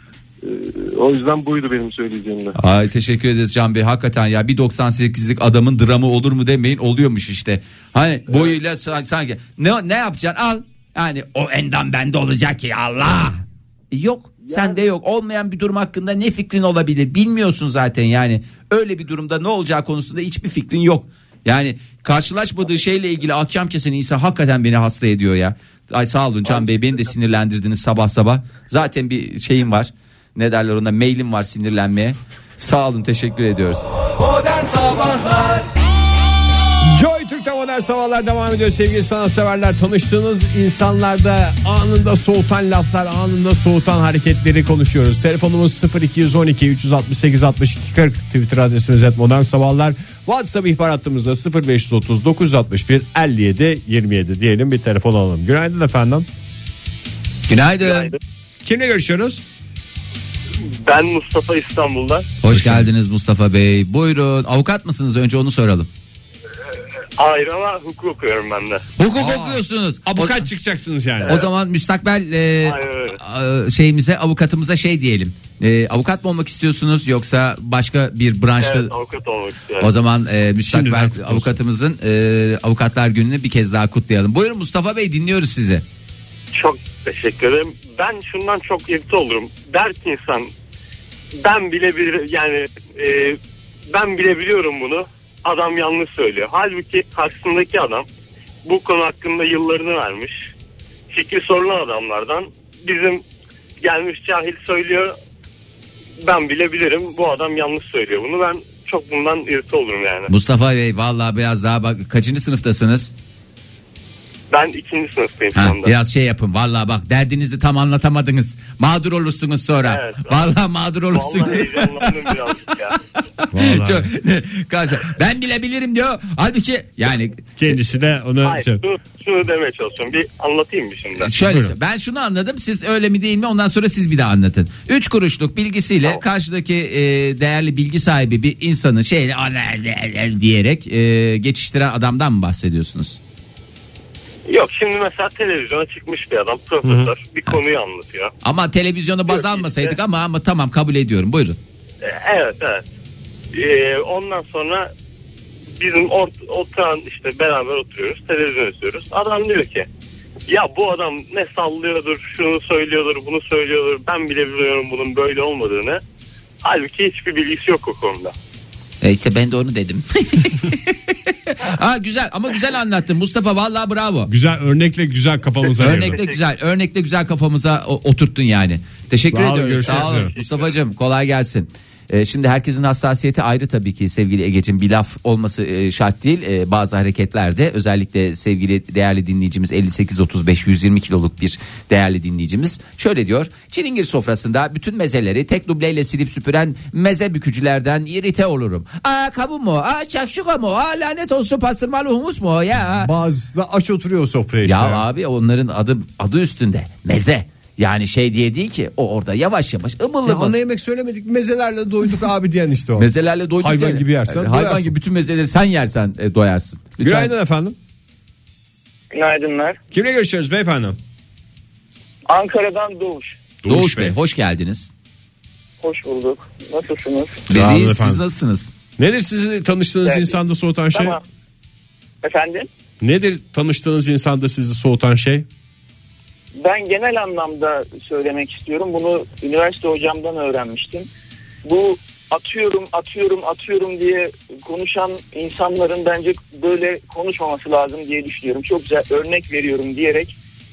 E, o yüzden buydu benim söyleyeceğim de. Ay teşekkür ederiz Can Bey. Hakikaten ya bir 98'lik adamın dramı olur mu demeyin oluyormuş işte. Hani boyuyla sa- sanki ne ne yapacaksın al. Yani o endam bende olacak ki Allah. E, Yok sende yok olmayan bir durum hakkında ne fikrin olabilir bilmiyorsun zaten yani öyle bir durumda ne olacağı konusunda hiçbir fikrin yok. Yani karşılaşmadığı şeyle ilgili akşam kesen insan hakikaten beni hasta ediyor ya. Ay sağ olun Can Bey beni de sinirlendirdiniz sabah sabah. Zaten bir şeyim var ne derler ona mailim var sinirlenmeye. Sağ olun teşekkür ediyoruz. Modern Sabahlar Joy Türk'te modern sabahlar devam ediyor sevgili sanatseverler. Tanıştığınız insanlarda anında soğutan laflar, anında soğutan hareketleri konuşuyoruz. Telefonumuz 0212 368 62 40 Twitter adresimiz et modern sabahlar. WhatsApp ihbar hattımızda 0530 961 57 27 diyelim bir telefon alalım. Günaydın efendim. Günaydın. Kimle görüşüyoruz? Ben Mustafa İstanbul'da. Hoş geldiniz Mustafa Bey. Buyurun. Avukat mısınız? Önce onu soralım. Hayır ama hukuk okuyorum ben de. Hukuk okuyorsunuz. Avukat çıkacaksınız yani. O zaman müstakbel e, Aynen öyle. a- şeyimize avukatımıza şey diyelim. E, avukat mı olmak istiyorsunuz yoksa başka bir branşta? Evet, avukat olmak istiyorum. O zaman e, Şimdiden müstakbel kutlu olsun. avukatımızın e, avukatlar gününü bir kez daha kutlayalım. Buyurun Mustafa Bey dinliyoruz sizi. Çok teşekkür ederim. Ben şundan çok irite olurum. Der ki insan ben bile bir yani e, ben bile biliyorum bunu. Adam yanlış söylüyor. Halbuki karşısındaki adam bu konu hakkında yıllarını vermiş. Fikri sorulan adamlardan bizim gelmiş cahil söylüyor. Ben bilebilirim bu adam yanlış söylüyor bunu ben çok bundan irti olurum yani. Mustafa Bey vallahi biraz daha bak kaçıncı sınıftasınız? Ben ikinci sınıftayım şu Ha, anda. biraz şey yapın vallahi bak derdinizi tam anlatamadınız. Mağdur olursunuz sonra. Evet. vallahi mağdur olursunuz. Vallahi heyecanlandım birazcık ya. Çok- Karşı- ben bilebilirim diyor. Halbuki yani Kendisi de onu şey- Hayır şunu, şunu demeye çalışıyorum bir anlatayım mı şimdi? şöyle ben şunu anladım. Siz öyle mi değil mi? Ondan sonra siz bir de anlatın. Üç kuruşluk bilgisiyle karşıdaki e, değerli bilgi sahibi bir insanı şeyle "Ana, le, le" diyerek e, geçiştiren adamdan mı bahsediyorsunuz? Yok şimdi mesela televizyona çıkmış bir adam profesör bir konuyu anlatıyor. Ama televizyonu baz Yok, almasaydık işte. ama ama tamam kabul ediyorum. Buyurun. Ee, Evet evet. Ee, ondan sonra bizim ort oturan işte beraber oturuyoruz televizyon izliyoruz. Adam diyor ki ya bu adam ne sallıyordur şunu söylüyordur bunu söylüyordur ben bile biliyorum bunun böyle olmadığını. Halbuki hiçbir bilgisi yok o konuda. E işte ben de onu dedim. ha güzel ama güzel anlattın Mustafa vallahi bravo. Güzel örnekle güzel kafamıza Örnekle yayalım. güzel, örnekle güzel kafamıza o- oturttun yani. Teşekkür Sağ olun, ediyorum. görüşmek Sağ olun üzere. Mustafa'cığım kolay gelsin. Ee, şimdi herkesin hassasiyeti ayrı tabii ki sevgili Ege'cim bir laf olması e, şart değil. Ee, bazı hareketlerde özellikle sevgili değerli dinleyicimiz 58-35 120 kiloluk bir değerli dinleyicimiz şöyle diyor. Çilingir sofrasında bütün mezeleri tek dubleyle silip süpüren meze bükücülerden irite olurum. Aa kavun mu? Aa çakşuka mu? Aa lanet olsun pastırmalı humus mu? Ya. Bazısı da aç oturuyor sofraya işte. Ya abi onların adı adı üstünde meze. Yani şey diye değil ki o orada yavaş yavaş ımıl Ya ımıl. ana yemek söylemedik mezelerle doyduk abi diyen işte o. Mezelerle doyduk. Hayvan yani. gibi yersen Yani hayvan doyarsın. gibi bütün mezeleri sen yersen e, doyarsın. Lütfen. Günaydın efendim. Günaydınlar. Kimle görüşüyoruz beyefendi? Ankara'dan Doğuş. Doğuş, Bey. hoş geldiniz. Hoş bulduk. Nasılsınız? Biz olun iyiyiz, siz efendim. nasılsınız? Nedir sizi tanıştığınız Evet. insanda soğutan şey? Tamam. Efendim? Nedir tanıştığınız insanda sizi soğutan şey? Ben genel anlamda söylemek istiyorum. Bunu üniversite hocamdan öğrenmiştim. Bu atıyorum, atıyorum, atıyorum diye konuşan insanların bence böyle konuşmaması lazım diye düşünüyorum. Çok güzel örnek veriyorum diyerek